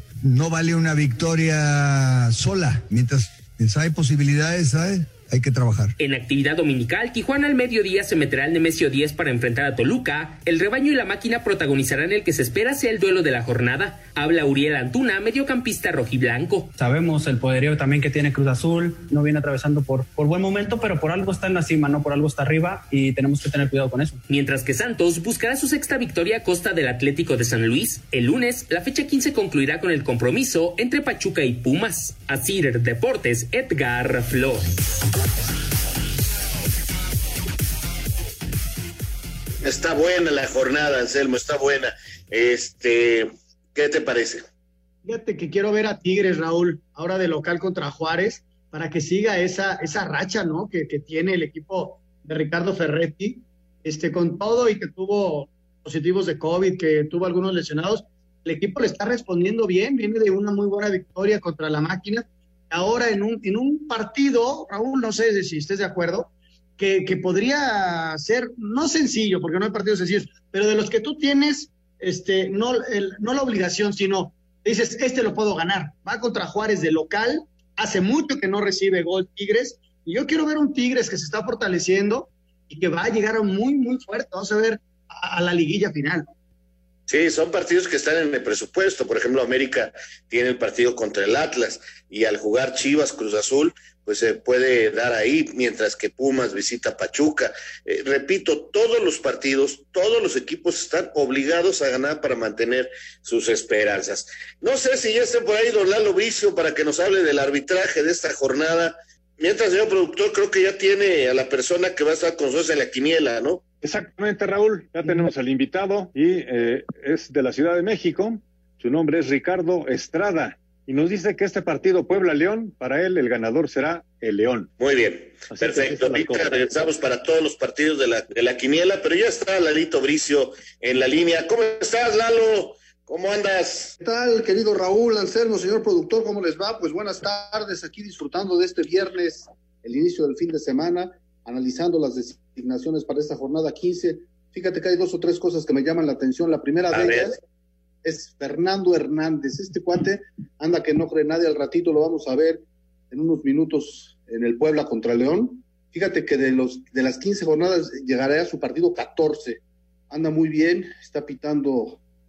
no vale una victoria sola. Mientras hay posibilidades, ¿sabes? Hay que trabajar. En actividad dominical, Tijuana al mediodía se meterá al Nemesio 10 para enfrentar a Toluca. El rebaño y la máquina protagonizarán el que se espera sea el duelo de la jornada. Habla Uriel Antuna, mediocampista rojiblanco. Sabemos el poderío también que tiene Cruz Azul. No viene atravesando por, por buen momento, pero por algo está en la cima, no por algo está arriba y tenemos que tener cuidado con eso. Mientras que Santos buscará su sexta victoria a costa del Atlético de San Luis. El lunes, la fecha 15 concluirá con el compromiso entre Pachuca y Pumas. Asir Deportes, Edgar Flores. Está buena la jornada, Anselmo, está buena. Este, ¿qué te parece? Fíjate que quiero ver a Tigres, Raúl, ahora de local contra Juárez, para que siga esa, esa racha, ¿no? Que, que tiene el equipo de Ricardo Ferretti, este, con todo y que tuvo positivos de COVID, que tuvo algunos lesionados, el equipo le está respondiendo bien, viene de una muy buena victoria contra la máquina. Ahora en un, en un partido, Raúl, no sé si estés de acuerdo, que, que, podría ser, no sencillo, porque no hay partidos sencillos, pero de los que tú tienes, este, no, no la obligación, sino dices, este lo puedo ganar. Va contra Juárez de local, hace mucho que no recibe gol Tigres, y yo quiero ver un Tigres que se está fortaleciendo y que va a llegar muy, muy fuerte. Vamos a ver a la liguilla final. Sí, son partidos que están en el presupuesto. Por ejemplo, América tiene el partido contra el Atlas y al jugar Chivas Cruz Azul, pues se puede dar ahí, mientras que Pumas visita Pachuca. Eh, repito, todos los partidos, todos los equipos están obligados a ganar para mantener sus esperanzas. No sé si ya esté por ahí Don Lalo Vicio para que nos hable del arbitraje de esta jornada. Mientras, señor productor, creo que ya tiene a la persona que va a estar con nosotros en la quiniela, ¿no? Exactamente, Raúl. Ya tenemos al invitado y eh, es de la Ciudad de México. Su nombre es Ricardo Estrada y nos dice que este partido Puebla-León, para él el ganador será el León. Muy bien, Así perfecto. Ahorita regresamos para todos los partidos de la, de la quiniela, pero ya está Lalito Bricio en la línea. ¿Cómo estás, Lalo? ¿Cómo andas? ¿Qué tal, querido Raúl, Anselmo, señor productor? ¿Cómo les va? Pues buenas tardes, aquí disfrutando de este viernes, el inicio del fin de semana, analizando las designaciones para esta jornada 15. Fíjate que hay dos o tres cosas que me llaman la atención. La primera de ellas es Fernando Hernández. Este cuate anda que no cree nadie, al ratito lo vamos a ver en unos minutos en el Puebla contra León. Fíjate que de, los, de las 15 jornadas llegará a su partido 14. Anda muy bien, está pitando